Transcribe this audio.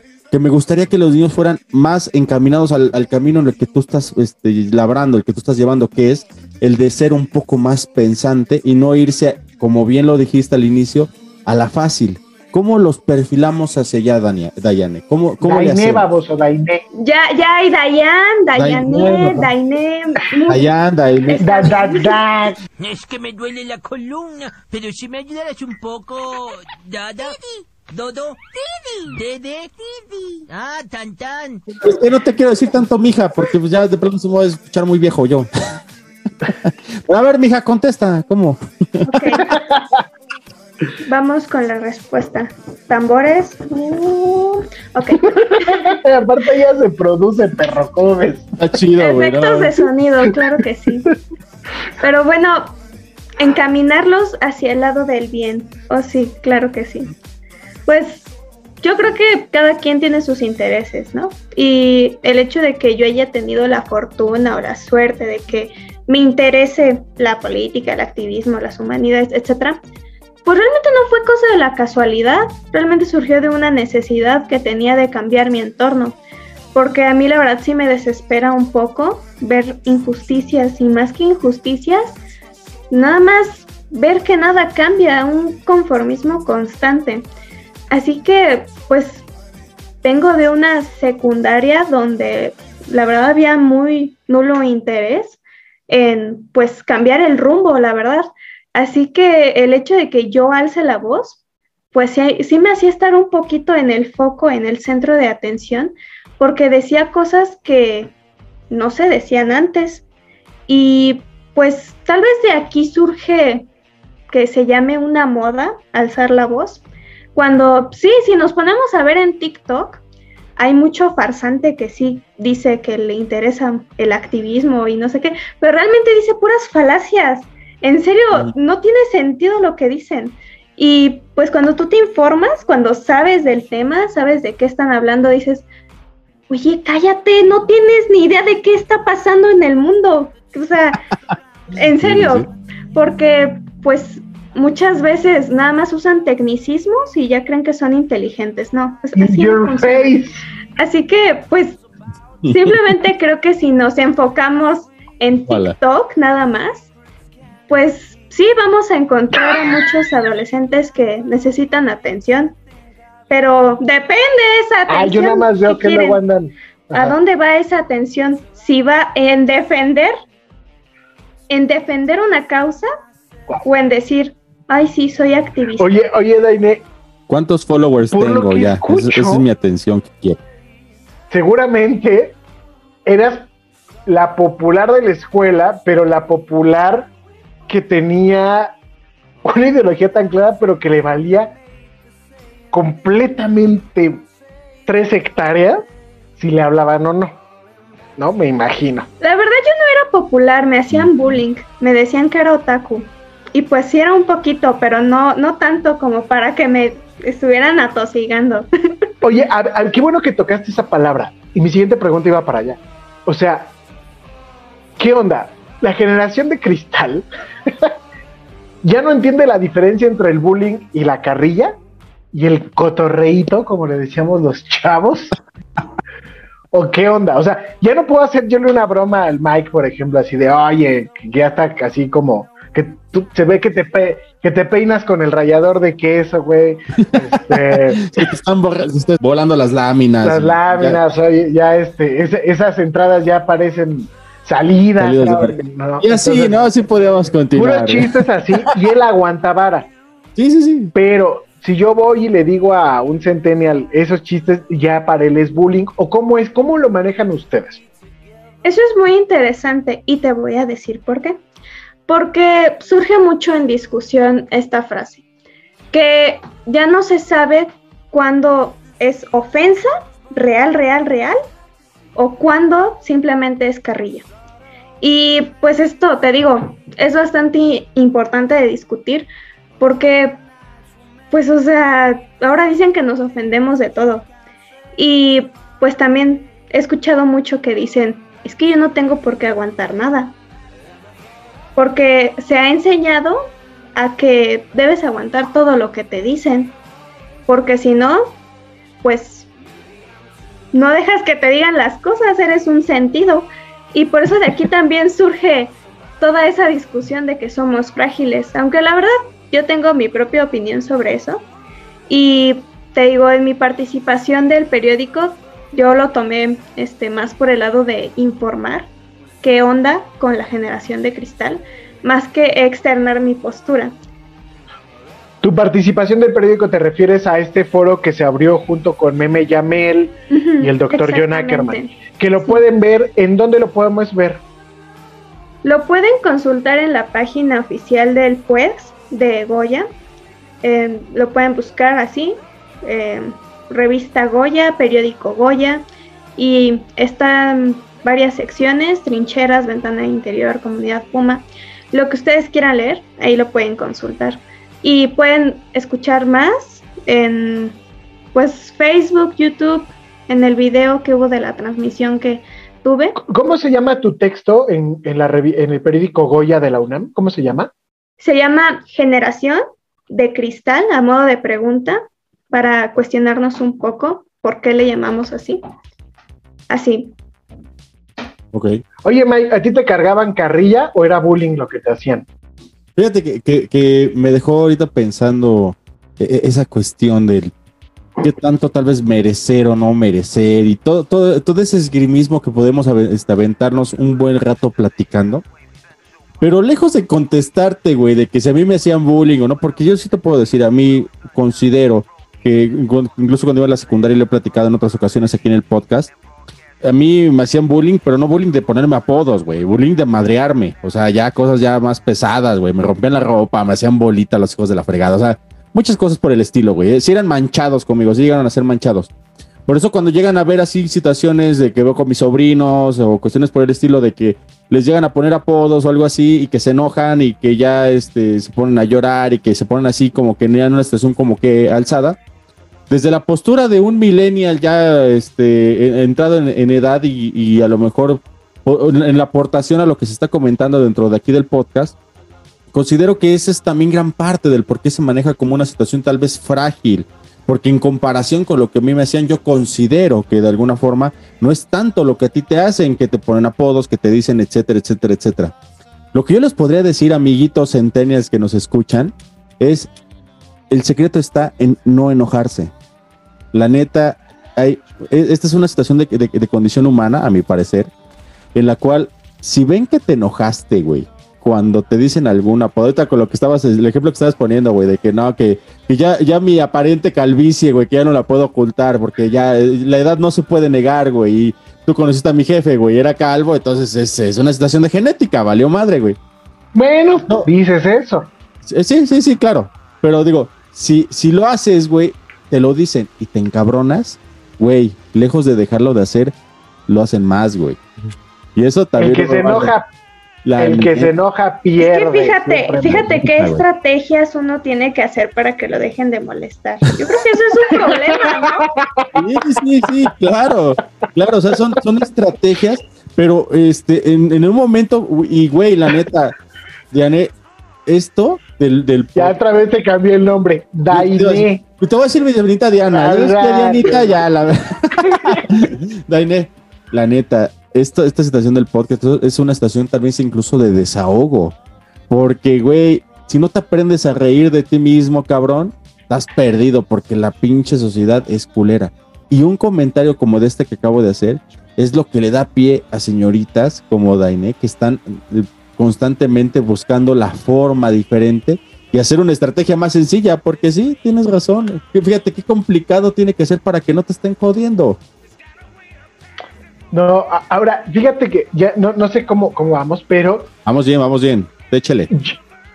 que me gustaría que los niños fueran más encaminados al, camino en el que tú estás este, labrando, el que tú estás llevando, que es el de ser un poco más pensante y no irse, como bien lo dijiste al inicio, a la fácil. ¿Cómo los perfilamos hacia allá, Dania- Dayane? ¿Cómo, cómo le Dainé, hacemos? baboso, Dainé. Ya, ya hay Dayan, Dayané, Dainé, Dainé. Dayan, Dainé. Da, da, da. Es que me duele la columna, pero si me ayudaras un poco, Dada. Dodo. Didi. Dede. Didi. Ah, tan tan. Es que no te quiero decir tanto, mija, porque pues ya de pronto se me va a escuchar muy viejo yo. Pero a ver, mija, contesta, ¿cómo? Vamos con la respuesta. Tambores. Uh, ok. Aparte ya se produce perro, ¿cómo ves? Está chido, güey. Efectos ¿no? de sonido, claro que sí. Pero bueno, encaminarlos hacia el lado del bien. Oh, sí, claro que sí. Pues yo creo que cada quien tiene sus intereses, ¿no? Y el hecho de que yo haya tenido la fortuna o la suerte de que me interese la política, el activismo, las humanidades, etcétera, pues realmente no fue cosa de la casualidad, realmente surgió de una necesidad que tenía de cambiar mi entorno, porque a mí la verdad sí me desespera un poco ver injusticias y más que injusticias, nada más ver que nada cambia, un conformismo constante. Así que pues vengo de una secundaria donde la verdad había muy nulo interés en pues cambiar el rumbo, la verdad. Así que el hecho de que yo alce la voz, pues sí, me hacía estar un poquito en el foco, en el centro de atención, porque decía cosas que no se decían antes. Y pues tal vez de aquí surge que se llame una moda alzar la voz. Cuando sí, si nos ponemos a ver en TikTok, hay mucho farsante que sí dice que le interesa el activismo y no sé qué, pero realmente dice puras falacias. En serio, no tiene sentido lo que dicen. Y pues cuando tú te informas, cuando sabes del tema, sabes de qué están hablando, dices, oye, cállate, no tienes ni idea de qué está pasando en el mundo. O sea, en serio, porque pues muchas veces nada más usan tecnicismos y ya creen que son inteligentes, ¿no? Pues, así, así que pues simplemente creo que si nos enfocamos en TikTok nada más, pues sí vamos a encontrar a muchos adolescentes que necesitan atención pero depende esa atención. Ah, yo nada más veo que no andan. ¿A dónde va esa atención? Si va en defender, en defender una causa o en decir, ay, sí, soy activista. Oye, oye, Daine. ¿Cuántos followers tengo ya? esa, es mi atención que quiero. Seguramente eras la popular de la escuela, pero la popular que tenía una ideología tan clara, pero que le valía completamente tres hectáreas si le hablaban o no. No, me imagino. La verdad yo no era popular, me hacían bullying, me decían que era otaku. Y pues sí era un poquito, pero no, no tanto como para que me estuvieran atosigando. Oye, qué bueno que tocaste esa palabra. Y mi siguiente pregunta iba para allá. O sea, ¿qué onda? La generación de cristal ya no entiende la diferencia entre el bullying y la carrilla y el cotorreito, como le decíamos los chavos. ¿O qué onda? O sea, ya no puedo hacer yo una broma al Mike, por ejemplo, así de, oye, que ya está así como, que tú, se ve que te, que te peinas con el rallador de queso, güey. Este, te están volando las láminas. Las láminas, ya, oye, ya este, esas entradas ya parecen salidas. y así, ¿no? Así podíamos continuar. Puros chistes así, y él aguanta vara. Sí, sí, sí. Pero si yo voy y le digo a un centennial esos chistes, ya para él es bullying, o cómo es, cómo lo manejan ustedes. Eso es muy interesante y te voy a decir por qué. Porque surge mucho en discusión esta frase, que ya no se sabe cuándo es ofensa, real, real, real, o cuándo simplemente es carrilla. Y pues esto, te digo, es bastante importante de discutir, porque pues o sea, ahora dicen que nos ofendemos de todo. Y pues también he escuchado mucho que dicen, es que yo no tengo por qué aguantar nada. Porque se ha enseñado a que debes aguantar todo lo que te dicen. Porque si no, pues no dejas que te digan las cosas, eres un sentido. Y por eso de aquí también surge toda esa discusión de que somos frágiles. Aunque la verdad yo tengo mi propia opinión sobre eso. Y te digo, en mi participación del periódico, yo lo tomé este, más por el lado de informar qué onda con la generación de cristal, más que externar mi postura. Tu participación del periódico te refieres a este foro que se abrió junto con Meme Yamel y el doctor John Ackerman, que lo pueden ver, ¿en dónde lo podemos ver? Lo pueden consultar en la página oficial del PUES, de Goya. Em, lo pueden buscar así, em, revista Goya, periódico Goya, y están varias secciones, trincheras, ventana interior, comunidad Puma. Lo que ustedes quieran leer, ahí lo pueden consultar. Y pueden escuchar más en pues Facebook, YouTube, en el video que hubo de la transmisión que tuve. ¿Cómo se llama tu texto en, en, la en el periódico Goya de la UNAM? ¿Cómo se llama? Se llama Generación de Cristal, a modo de pregunta, para cuestionarnos un poco por qué le llamamos así. Así. Ok. Oye, Mike, ¿a ti te cargaban carrilla o era bullying lo que te hacían? Fíjate que, me dejó ahorita pensando e, e, esa cuestión del qué tanto tal vez merecer o no merecer y todo, todo, todo ese esgrimismo que podemos este, aventarnos un buen rato platicando. Pero lejos de contestarte, güey, de que si a mí me hacían bullying o no, porque yo sí te puedo decir, a mí considero que incluso cuando iba a la secundaria y lo he platicado en otras ocasiones aquí en el podcast, a mí me hacían bullying, pero no bullying de ponerme apodos, güey, bullying de madrearme, o sea, ya cosas ya más pesadas, güey, me rompían la ropa, me hacían bolita los hijos de la fregada, o sea, muchas cosas por el estilo, güey, si eran manchados conmigo, si llegaron a ser manchados. Por eso cuando llegan a ver así situaciones de que veo con mis sobrinos o cuestiones por el estilo de que les llegan a poner apodos o algo así y que se enojan y que ya este, se ponen a llorar y que se ponen así como que en una situación como que alzada, desde la postura de un millennial ya este, entrado en, edad y, a lo mejor en la aportación a lo que se está comentando dentro de aquí del podcast, considero que esa es también gran parte del por qué se maneja como una situación tal vez frágil porque en comparación con lo que a mí me hacían, yo considero que de alguna forma no es tanto lo que a ti te hacen, que te ponen apodos, que te dicen, etcétera, etcétera, etcétera. Lo que yo les podría decir, amiguitos centenias que nos escuchan, es el secreto está en no enojarse. La neta, hay, e, esta es una situación de, de condición humana, a mi parecer, en la cual, si ven que te enojaste, güey, cuando te dicen alguna apodo, con lo que estabas, el ejemplo que estabas poniendo, güey, de que no, que, ya, ya mi aparente calvicie, güey, que ya no la puedo ocultar, porque ya la edad no se puede negar, güey, y tú conociste a mi jefe, güey, era calvo, entonces es, una situación de genética, valió madre, güey. Bueno, dices eso. Sí, sí, sí, claro, pero digo, si, si lo haces, güey, te lo dicen y te encabronas, güey, lejos de dejarlo de hacer, lo hacen más, güey. Y eso también... El que se enoja el que se enoja pierde. Es que fíjate, fíjate qué estrategias uno tiene que hacer para que lo dejen de molestar. Yo creo que eso es un problema, ¿no? Sí, sí, sí, claro. Claro, o sea, son, son estrategias, pero este, en, en un momento, y güey, la neta, Diane, esto del, del Ya otra vez te cambié el nombre. Daine. Te voy a decir mi Dianita Diana. Es que Dianita ya la Daine, la neta, esta, esta situación del podcast es una situación también incluso de desahogo. Porque, güey, si no te aprendes a reír de ti mismo, cabrón, estás perdido porque la pinche sociedad es culera. Y un comentario como de este que acabo de hacer es lo que le da pie a señoritas como Daine que están eh, constantemente buscando la forma diferente y hacer una estrategia más sencilla, porque sí, tienes razón. Fíjate qué complicado tiene que ser para que no te estén jodiendo. No, ahora, fíjate que ya no, no sé cómo, cómo vamos, pero. Vamos bien, vamos bien. Échale.